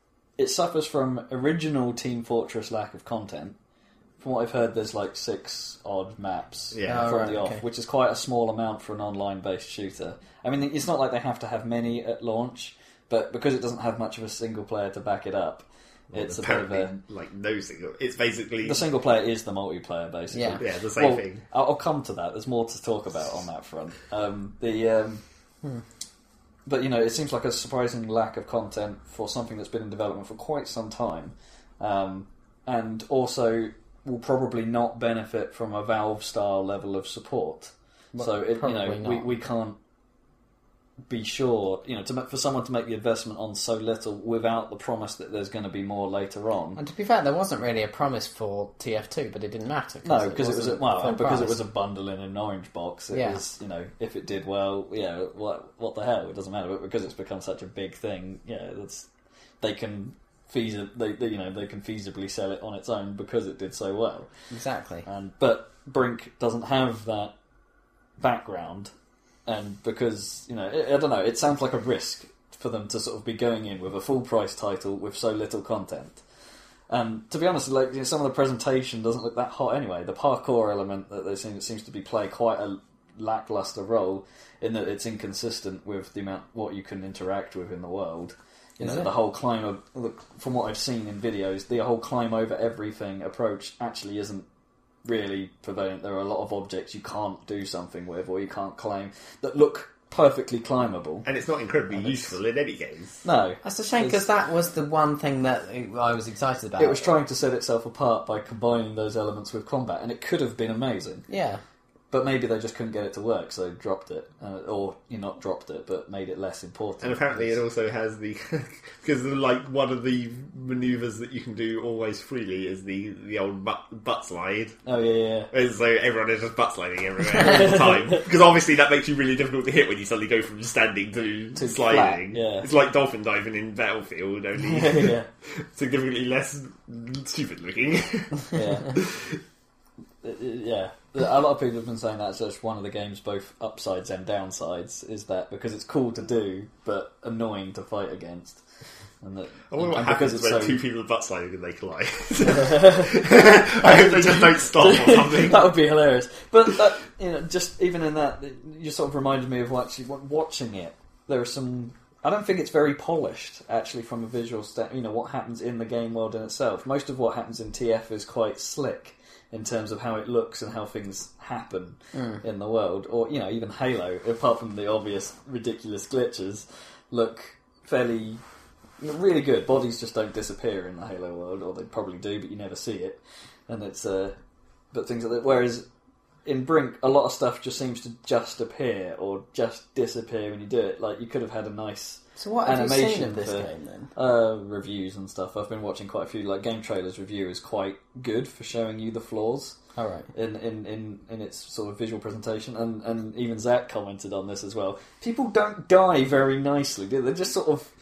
it suffers from original Team Fortress lack of content. From what I've heard, there's like six odd maps Yeah. Oh, from right, the off, okay. which is quite a small amount for an online-based shooter. I mean, it's not like they have to have many at launch, but because it doesn't have much of a single player to back it up, it's a bit of apparently a like no single. It's basically the single player is the multiplayer, basically. Yeah. yeah the same Well, thing. I'll, I'll come to that. There's more to talk about on that front. Um, the um, Hmm. but you know, it seems like a surprising lack of content for something that's been in development for quite some time, um, and also will probably not benefit from a Valve style level of support. so it, you know, probably we not. we can't be sure you know to, ma- for someone to make the investment on so little without the promise that there's going to be more later on And to be fair, there wasn't really a promise for TF2, but it didn't matter. No, because it was a, wasn't well, full and because it price. was a bundle in an orange box. It Yeah. was, you know, if it did well, yeah, what what the hell? It doesn't matter. But because it's become such a big thing, yeah, that's they can feasi- they, they you know they can feasibly sell it on its own because it did so well. exactly. And but Brink doesn't have that background, and because you know, I, I don't know, it sounds like a risk for them to sort of be going in with a full price title with so little content. And to be honest, like you know, some of the presentation doesn't look that hot anyway. The parkour element that they seem seems to be play quite a lackluster role in that it's inconsistent with the amount what you can interact with in the world. You Is know, it? the whole climb of, look, from what I've seen in videos, the whole climb over everything approach actually isn't really prevalent. There are a lot of objects you can't do something with or you can't climb that look perfectly climbable. And it's not incredibly useful in any case. No. That's a shame because that was the one thing that I was excited about. It was trying to set itself apart by combining those elements with combat, and it could have been amazing. yeah. But maybe they just couldn't get it to work, so they dropped it, uh, or you know, not dropped it, but made it less important. And apparently, it also has the because like one of the maneuvers that you can do always freely is the the old butt, butt slide, oh yeah, yeah, yeah. and so everyone is just butt sliding everywhere all the time. Because obviously, that makes you really difficult to hit when you suddenly go from standing to, To sliding. flat, yeah. It's like dolphin diving in Battlefield, yeah, only yeah, significantly less stupid looking. yeah. Uh, uh, yeah. A lot of people have been saying that's just one of the game's both upsides and downsides. Is that because it's cool to do, but annoying to fight against, and that I and- wonder what and because happens it's when so two people are butt sliding and they collide. I hope they just don't stop or something. that would be hilarious. But that, you know, just even in that, it- you sort of reminded me of actually wa- watching it. There are some. I don't think it's very polished, actually, from a visual standpoint. You know what happens in the game world in itself. Most of what happens in TF is quite slick in terms of how it looks and how things happen in the world, or you know, even Halo, apart from the obvious ridiculous glitches, look fairly really good. Bodies just don't disappear in the Halo world, or they probably do, but you never see it. And it's uh, but things like that. Whereas in Brink, a lot of stuff just seems to just appear or just disappear when you do it. Like you could have had a nice So what have you seen Animation of this for- game then? uh, reviews and stuff. I've been watching quite a few. Like Game Trailers review is quite good for showing you the flaws All right. in, in, in, in its sort of visual presentation, and, and even Zach commented on this as well. People don't die very nicely, do they? They're just sort of